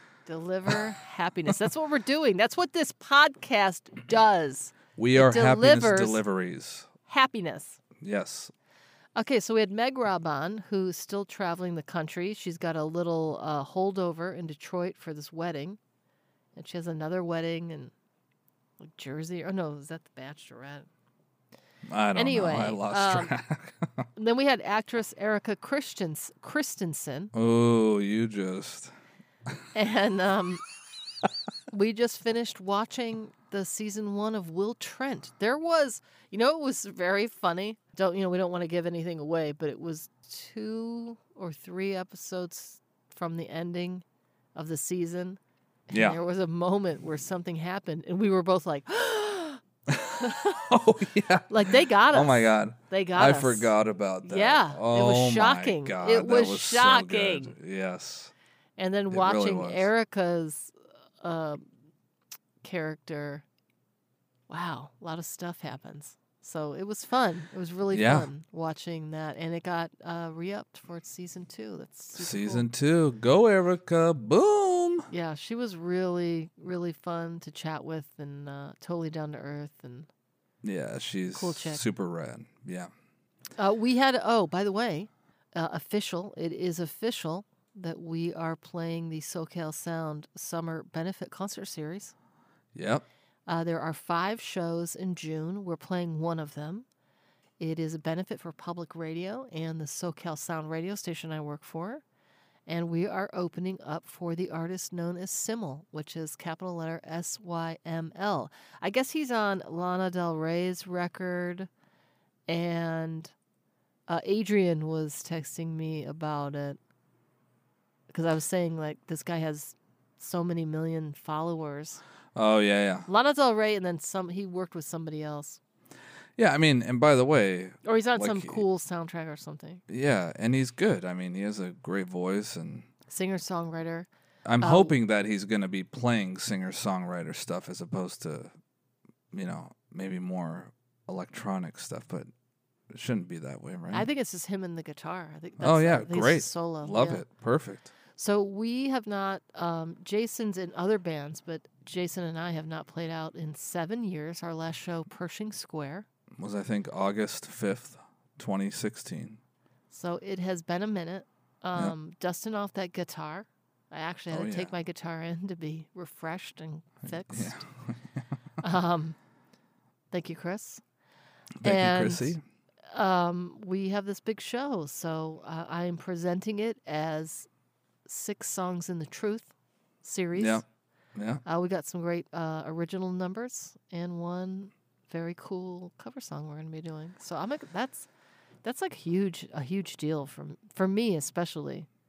Deliver happiness. That's what we're doing. That's what this podcast does. We It are delivers- happiness deliveries. Happiness. Yes. Okay, so we had Meg Raban, who's still traveling the country. She's got a little uh, holdover in Detroit for this wedding, and she has another wedding in like Jersey. Oh no, is that the Bachelorette? I don't Anyway, know. I lost um, track. And then we had actress Erica Christians Christensen, Oh, you just. and um, we just finished watching the season one of Will Trent. There was, you know, it was very funny. Don't you know? We don't want to give anything away, but it was two or three episodes from the ending of the season. And Yeah. there was a moment where something happened, and we were both like, Oh yeah. like they got us. Oh my god. they got I us. forgot about that. Yeah, it was Oh, my shocking. God, It that was so good. shocking. yes. And then It really watching was. Erica's uh, character, wow, a lot of stuff happens. So it was fun. It was really Yeah. fun watching that, and it got uh, re-upped for season two. That's super cool. Season two. Go Erica. Boom. Yeah, she was really, really fun to chat with, and uh, totally down to earth. And Yeah, she's Cool chick. super rad. Yeah. uh, we had oh, by the way, uh, official. It is official that we are playing the SoCal Sound Summer Benefit Concert Series. Yep. Uh, there are five shows in June. We're playing one of them. It is a benefit for public radio and the SoCal Sound radio station I work for. And we are opening up for the artist known as Simmel, which is capital letter S Y M L. I guess he's on Lana Del Rey's record. And uh, Adrian was texting me about it because I was saying, like, this guy has so many million followers. Oh yeah, yeah. Lana Del Rey, and then some. He worked with somebody else, Yeah, I mean, and by the way, or he's on some Like, cool soundtrack or something. yeah, and he's good. I mean, he has a great voice and Singer songwriter. I'm Uh, hoping that he's going to be playing singer songwriter stuff as opposed to, you know, maybe more electronic stuff, but it shouldn't be that way, right? I think it's just him and the guitar. I think. That's Oh, yeah, I think it's his great. solo. Love yeah. it. Perfect. So we have not. Um, Jason's in other bands, but Jason and I have not played out in seven years. Our last show, Pershing Square. Was, I think, August 5th, 2016. So it has been a minute. Yeah. Um, Dusting off that guitar. I actually had Oh, to yeah. take my guitar in to be refreshed and fixed. Yeah. Um, thank you, Chris. Thank And- you, Chrissy. um, we have this big show, so uh, I am presenting it as six songs in the truth series. Yeah. Yeah. Uh, we got some great uh, original numbers and one very cool cover song we're going to be doing. So I'm like, that's that's like huge, a huge deal for m- for me especially.